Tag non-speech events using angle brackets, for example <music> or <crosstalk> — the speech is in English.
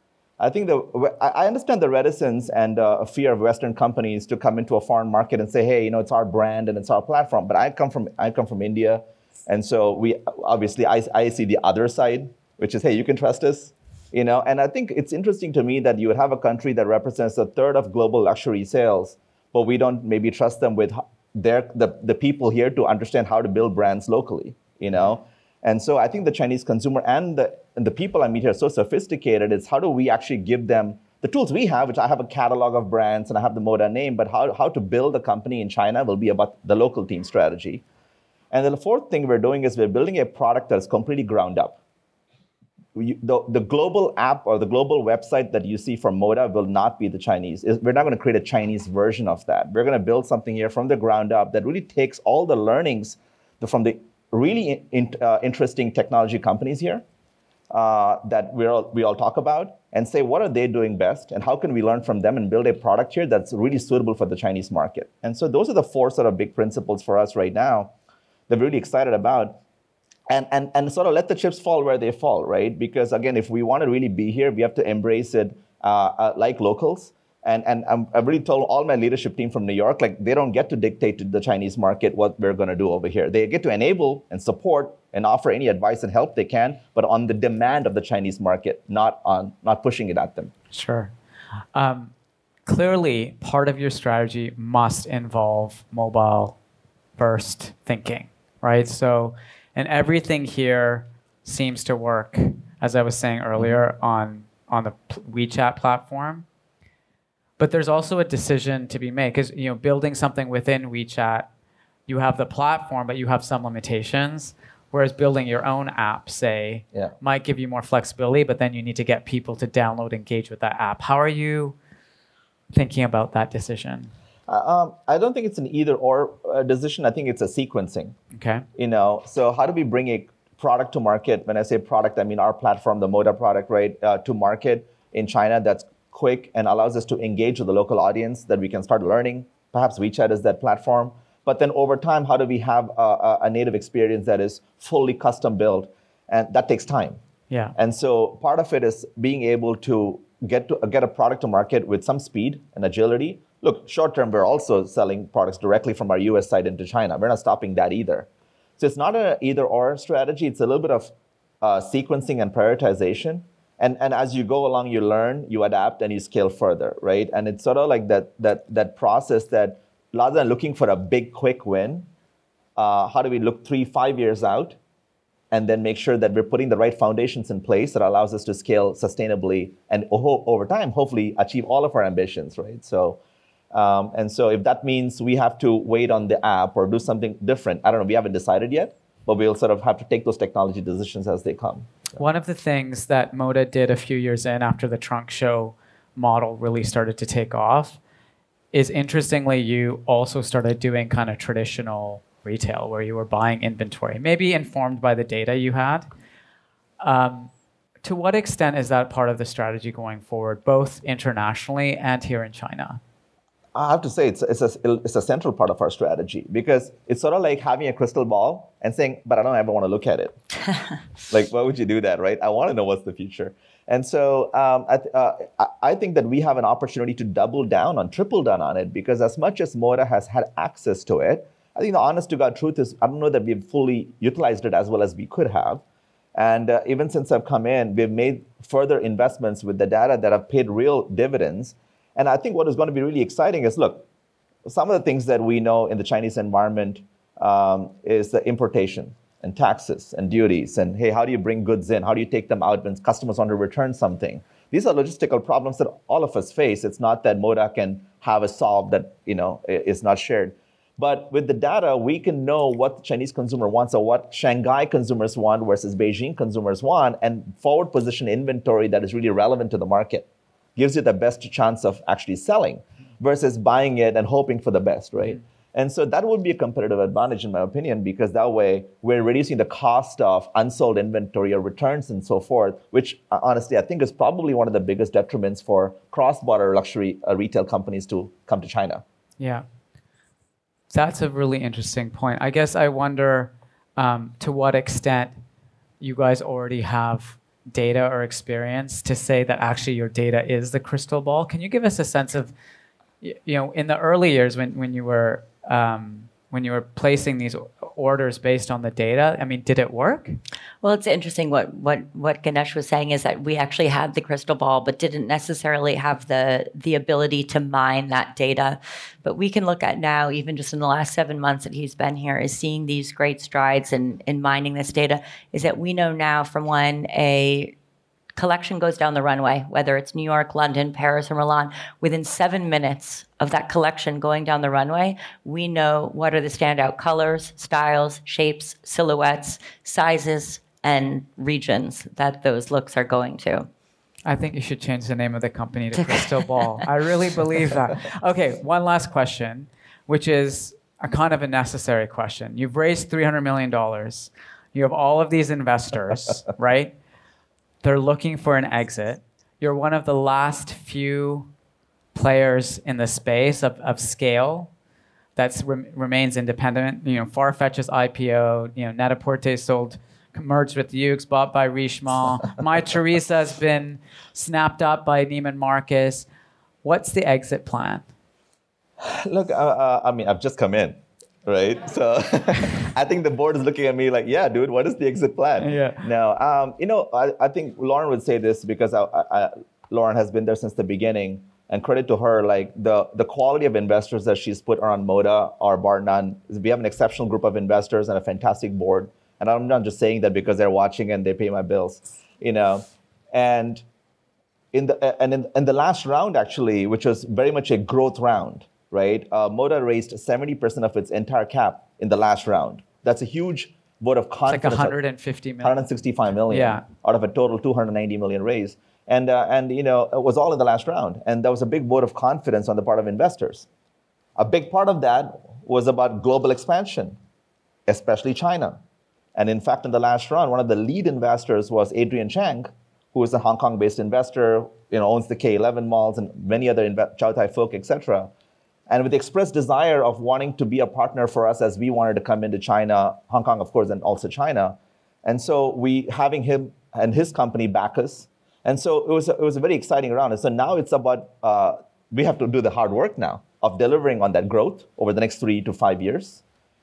I think the, I understand the reticence and uh, fear of Western companies to come into a foreign market and say, hey, you know, it's our brand and it's our platform. But I come from, I come from India. And so we, obviously, I, I see the other side, which is, hey, you can trust us. You know, and I think it's interesting to me that you would have a country that represents a third of global luxury sales, but we don't maybe trust them with their, the, the people here to understand how to build brands locally, you know? And so I think the Chinese consumer and the, and the people I meet here are so sophisticated. It's how do we actually give them the tools we have, which I have a catalog of brands and I have the Moda name, but how, how to build a company in China will be about the local team strategy. And then the fourth thing we're doing is we're building a product that is completely ground up. The, the global app or the global website that you see from Moda will not be the Chinese. We're not going to create a Chinese version of that. We're going to build something here from the ground up that really takes all the learnings from the really in, uh, interesting technology companies here uh, that we all, we all talk about and say what are they doing best and how can we learn from them and build a product here that's really suitable for the Chinese market. And so those are the four sort of big principles for us right now that we're really excited about. And, and, and sort of let the chips fall where they fall, right? Because again, if we want to really be here, we have to embrace it uh, uh, like locals and, and I'm, I've really told all my leadership team from New York, like they don't get to dictate to the Chinese market what we're going to do over here. They get to enable and support and offer any advice and help they can, but on the demand of the Chinese market, not on not pushing it at them. Sure. Um, clearly, part of your strategy must involve mobile first thinking, right? So, and everything here seems to work, as I was saying earlier, on on the WeChat platform but there's also a decision to be made because you know building something within WeChat, you have the platform, but you have some limitations. Whereas building your own app, say, Yeah. might give you more flexibility, but then you need to get people to download, and engage with that app. How are you thinking about that decision? Uh, Um, I don't think it's an either or uh, decision. I think it's a sequencing. Okay. you know so how do we bring a product to market when i say product i mean our platform the moda product right uh, to market in china that's quick and allows us to engage with the local audience that we can start learning perhaps wechat is that platform but then over time how do we have a, a, a native experience that is fully custom built and that takes time Yeah. and so part of it is being able to get to get a product to market with some speed and agility. Look, short term, we're also selling products directly from our US side into China. We're not stopping that either. So it's not an either or strategy. It's a little bit of uh, sequencing and prioritization. And, and as you go along, you learn, you adapt, and you scale further, right? And it's sort of like that, that, that process that rather than looking for a big, quick win, uh, how do we look three, five years out and then make sure that we're putting the right foundations in place that allows us to scale sustainably and over time, hopefully, achieve all of our ambitions, right? So, um, and so if that means we have to wait on the app or do something different, I don't know, we haven't decided yet, but we'll sort of have to take those technology decisions as they come. One of the things that Moda did a few years in after the trunk show model really started to take off is interestingly, you also started doing kind of traditional retail where you were buying inventory, maybe informed by the data you had. Um, to what extent is that part of the strategy going forward, both internationally and here in China? I have to say it's, it's, a, it's a central part of our strategy because it's sort of like having a crystal ball and saying, but I don't ever want to look at it. <laughs> like, why would you do that, right? I want to know what's the future. And so um, I, th- uh, I- think that we have an opportunity to double down on, triple down on it because as much as Moda has had access to it, I think the honest to God truth is I don't know that we've fully utilized it as well as we could have. And uh, even since I've come in, we've made further investments with the data that have paid real dividends. And I think what is going to be really exciting is look, some of the things that we know in the Chinese environment um, is the importation and taxes and duties. And hey, how do you bring goods in? How do you take them out when customers want to return something? These are logistical problems that all of us face. It's not that Moda can have a solve that you know is not shared. But with the data, we can know what the Chinese consumer wants or what Shanghai consumers want versus Beijing consumers want and forward position inventory that is really relevant to the market. Gives you the best chance of actually selling versus buying it and hoping for the best, right? And so that would be a competitive advantage, in my opinion, because that way we're reducing the cost of unsold inventory or returns and so forth, which uh, honestly I think is probably one of the biggest detriments for cross border luxury uh, retail companies to come to China. Yeah. That's a really interesting point. I guess I wonder um, to what extent you guys already have data or experience to say that actually your data is the crystal ball. Can you give us a sense of, you know, in the early years when, when you were um, when you were placing these orders based on the data? I mean, did it work? Well, it's interesting what what what Ganesh was saying is that we actually had the crystal ball, but didn't necessarily have the the ability to mine that data. But we can look at now, even just in the last seven months that he's been here, is seeing these great strides in in mining this data. Is that we know now from when a collection goes down the runway, whether it's New York, London, Paris, or Milan, within seven minutes of that collection going down the runway, we know what are the standout colors, styles, shapes, silhouettes, sizes, and regions that those looks are going to. I think you should change the name of the company to <laughs> Crystal Ball. I really believe that. Okay, one last question, which is a kind of a necessary question. You've raised $300 million. You have all of these investors, <laughs> right? They're looking for an exit. You're one of the last few players in the space of, of scale that rem- remains independent. You know, Farfetch's IPO, you know, Net-a-Porter sold, merged with Yoox, bought by Richemont. <laughs> Mytheresa has been snapped up by Neiman Marcus. What's the exit plan? Look, uh, uh, I mean, I've just come in, right? So <laughs> I think the board is looking at me like, yeah, dude, what is the exit plan? Yeah. No, um, you know, I, I think Lauren would say this because I, I, Lauren has been there since the beginning. And credit to her, like the, the quality of investors that she's put on Moda are bar none. We have an exceptional group of investors and a fantastic board. And I'm not just saying that because they're watching and they pay my bills, you know. And in the and in, in the last round actually, which was very much a growth round, right? Uh, Moda raised 70% of its entire cap in the last round. That's a huge vote of confidence. It's like 150 million. 165 million Yeah. out of a total 290 million raise. And, uh, and you know, it was all in the last round. And that was a big vote of confidence on the part of investors. A big part of that was about global expansion, especially China. And in fact, in the last round, one of the lead investors was Adrian Cheng, who is a Hong Kong-based investor, you know, owns the K11 malls and many other inve- Chow Tai Fook, et cetera. And with the express desire of wanting to be a partner for us as we wanted to come into China, Hong Kong, of course, and also China. And so we having him and his company back us. And so it was a, it was a very exciting round. And so now it's about uh, we have to do the hard work now of delivering on that growth over the next three to five years.